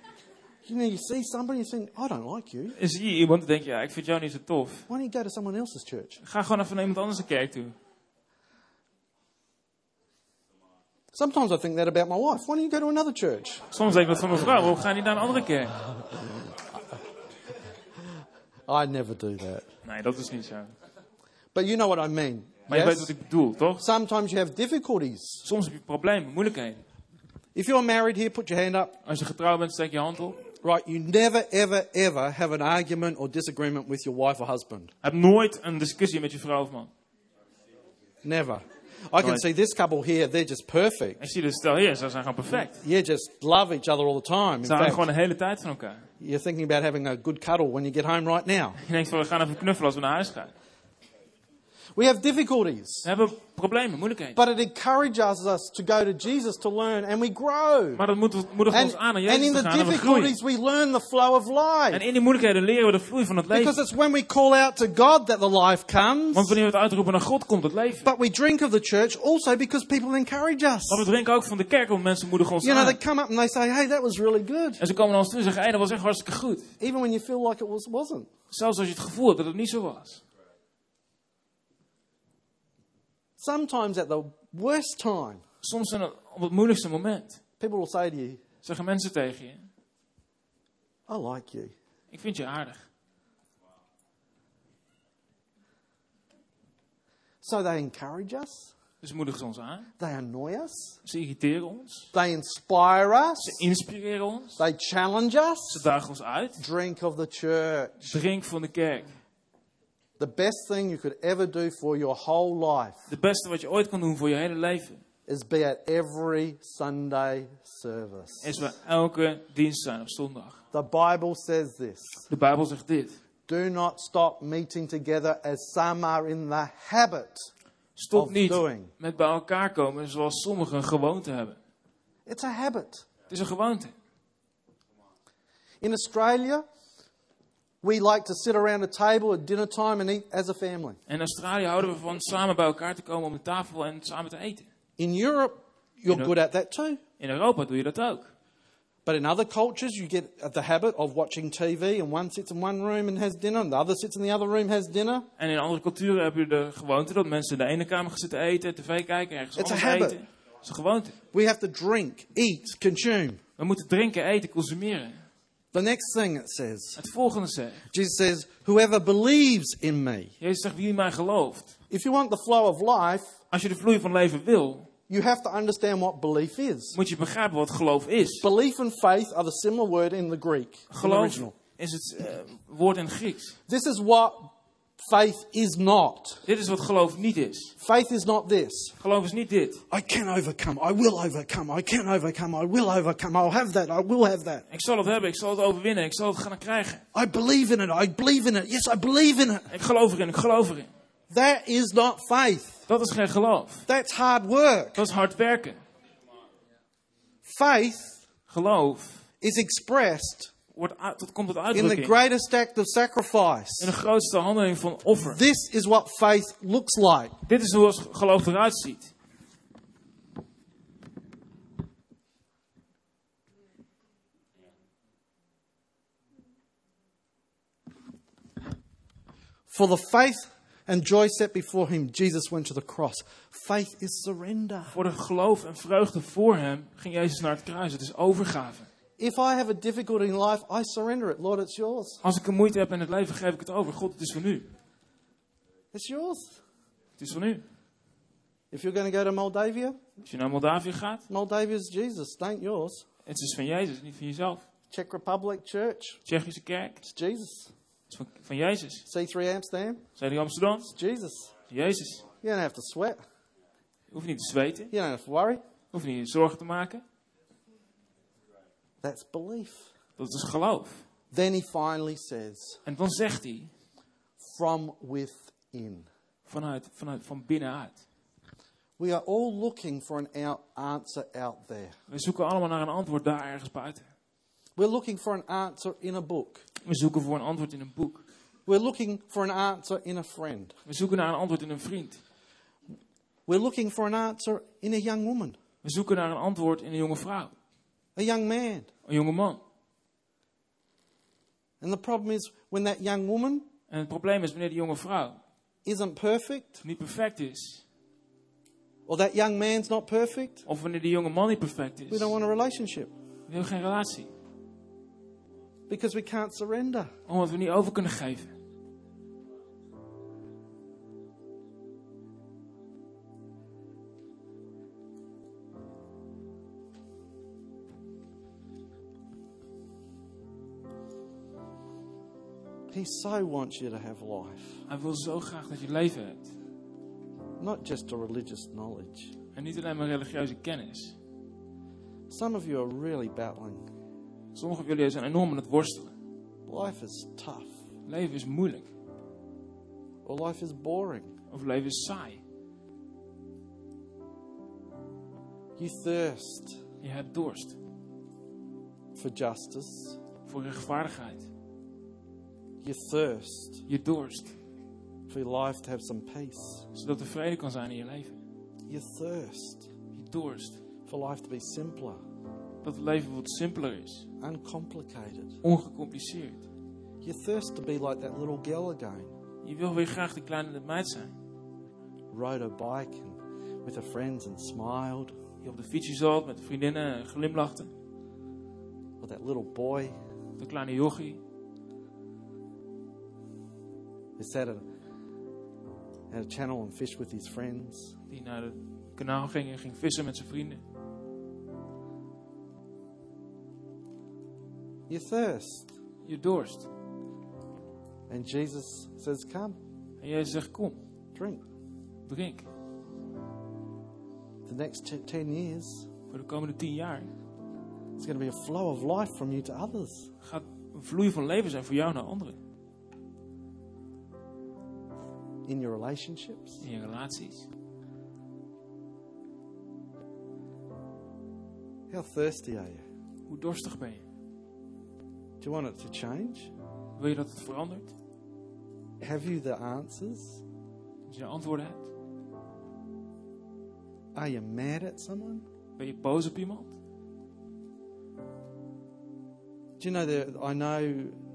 You know, you see somebody, you think, I don't like you. En zie je iemand en denk je, ja, ik vind jou niet zo tof. Why don't you go to someone else's church? Ga gewoon even naar iemand anders de kerk toe. Sometimes I think that about my wife. Why don't you go to another church? Soms denk ik dat van mijn vrouw, waarom ga je niet naar een andere kerk? I never do that. Nee, dat is niet zo. But you know what I mean. Maar je weet yes? wat ik bedoel, toch? Sometimes you have difficulties. Soms heb je problemen, moeilijkheden. If you're married here, put your hand up. Als je getrouwd bent, steek je hand op. Je Right, you never, ever, ever have an argument or disagreement with your wife or husband. hebt nooit een discussie met je vrouw of man. Never. I can Right. see this couple here, they're just perfect. Ik zie dus, stel hier, ze zijn gewoon perfect. Ze You just love each other all the time. In houden fact, gewoon de hele tijd van elkaar. you're thinking about having a good cuddle when you get home right now. Je denkt van, we gaan even knuffelen als we naar huis gaan. We have difficulties. Ze hebben problemen, moeilijkheden. But it encourages us to go to Jesus to learn and we grow. Maar dat moedigt moedigt And, ons aan aan and Jezus in te the gaan en we groeien. difficulties, we learn the flow of En life. in die moeilijkheden leren we de vloei van het Because leven. it's when we call out to God that the life comes. Want wanneer we het uitroepen naar God, komt het leven. But we drink of the church also because people encourage us. Maar we drinken ook van de kerk, want mensen moedigen ons You know, aan. they come up and they say, hey, that was really good. En ze komen naar ons toe en zeggen, hé, dat was echt hartstikke goed. Even when you feel like it was, wasn't. Zelfs als je het gevoel hebt dat het niet zo was. Sometimes at the worst time, Soms zijn het op het moeilijkste moment. people will say to you, Zeggen mensen tegen je, I like you. ik vind je aardig. So they encourage us, Dus moedigen ze ons aan. they annoy us, Ze irriteren ons. they inspire us, Ze inspireren ons. they challenge Ze us. dagen ons uit. Drink of the church. Drink van de kerk. The best thing you could ever do for your whole life De beste wat je ooit kan doen voor je hele leven. is be at every Sunday service. is bij elke dienst zijn op zondag. The Bible says this De Bijbel zegt dit. Do not stop meeting together as some are in the habit. Stop Of niet doing. met bij elkaar komen zoals sommigen een gewoonte hebben. It's a habit. Het is een gewoonte. In Australia, we like to sit around a table at dinner time and eat as a family. In Australië houden we van samen bij elkaar te komen om de tafel en samen te eten. In Europe, you're You know- good at that too. In Europa doe je dat ook. But in other cultures, you get at the habit of watching TV, and one sits in one room and has dinner, and the other sits in the other room has dinner. En in andere culturen heb je de gewoonte dat mensen in de ene kamer gaan zitten eten, tv kijken, ergens It's a anders habit. eten. Het is een gewoonte. We have to drink, eat, consume. We moeten drinken, eten, consumeren. The next thing it says Het volgende zegt. Jesus says, Whoever believes in me. Jezus zegt, wie in mij gelooft. If you want the flow of life, Als je de vloei van leven wil, you have to understand what belief is. moet je begrijpen wat geloof is. Belief and faith are the similar word in the Greek, in the Geloof original. is het eh, woord in het Grieks. This is what faith is not. Dit is wat geloof niet is. Faith is not this. Geloof is niet dit. I can overcome. I will overcome. I can overcome. I will overcome. I'll have that. I will have that. Ik zal het hebben, ik zal het overwinnen, ik zal het gaan krijgen. I believe in it. I believe in it. Yes, I believe in it. Ik geloof erin, ik geloof erin. That is not faith. Dat is geen geloof. That's hard work. Dat is hard werken. Faith Geloof is expressed wordt uit- dat komt tot in the uitdrukking. greatest act of in sacrifice. de grootste handeling van offer. This is what faith looks like. Dit is hoe ons geloof eruit ziet. For the faith and joy set before him, Jesus went to the cross. Faith is surrender. Voor de geloof en vreugde voor hem ging Jezus naar het kruis. Het is overgave. If I have a difficulty in life, I surrender it. Lord, it's yours. Als ik een moeite heb in het leven, geef ik het over. God, het is van u. It's yours. Het is van u. If you're going to go to Moldavia, Als je naar Moldavië gaat, Moldavia's Jesus, it ain't yours. het is van Jezus, niet van jezelf. Czech Republic Church, Tsjechische kerk, het it's Jesus. is van, van Jezus. C3 Amsterdam, Zijn die Amsterdam? it's Jesus. Jezus. You don't have to sweat. Je hoeft niet te zweten. You don't have to worry. Je hoeft niet zorgen te maken. That's belief. Dat is geloof. Then he finally says, En dan zegt hij, from within. vanuit, vanuit, van binnenuit. We are all looking for an out answer out there. We zoeken allemaal naar een antwoord daar ergens buiten. We're looking for an answer in a book. We zoeken voor een antwoord in een boek. We're looking for an answer in a friend. We zoeken naar een antwoord in een vriend. We're looking for an answer in a young woman, We zoeken naar een antwoord in een jonge vrouw. a young man. Een jonge man. And the problem is when that young woman En het probleem is wanneer die jonge vrouw isn't perfect, niet perfect is. or that young man's not perfect, Of wanneer die jonge man niet perfect is. we don't want a relationship We hebben geen relatie. because we can't surrender. Omdat we niet over kunnen geven. He so wants you to have life, Hij wil zo graag dat je leven hebt. not just a religious knowledge. En niet alleen maar religieuze kennis. Some of you are really battling. Sommigen van jullie zijn enorm aan het worstelen. Life is tough, Leven is moeilijk. or life is boring. Of leven is saai. You thirst Je hebt dorst. for justice, Voor rechtvaardigheid. you thirst Je dorst. for your life to have some peace, Zodat er vrede kan zijn in je leven. you thirst Je dorst. for life to be simpler, Dat het leven wat simpeler is. uncomplicated. Ongecompliceerd. You thirst to be like that little girl again, Je wil weer graag de kleine meid zijn. rode bike and with her friends and smiled, Die op de fietsje zat met de vriendinnen en glimlachte. or that little boy De kleine jochie. who sat at a, at a channel and fished with his friends. Die naar het kanaal ging en ging vissen met zijn vrienden. You thirst, Je dorst. and Jesus says, "Come, En Jezus zegt, kom, drink." drink. for the next t- 10 years. Voor de komende tien jaar It's going to be a flow of life from you to others. gaat een vloei van leven zijn voor jou naar anderen. In your relationships, In je relaties. how thirsty are you? Hoe dorstig ben je? Do you want it to change? Wil je dat het verandert? Have you the answers? Als je antwoorden hebt. Are you mad at someone? Ben je boos op iemand? Do you know that I know,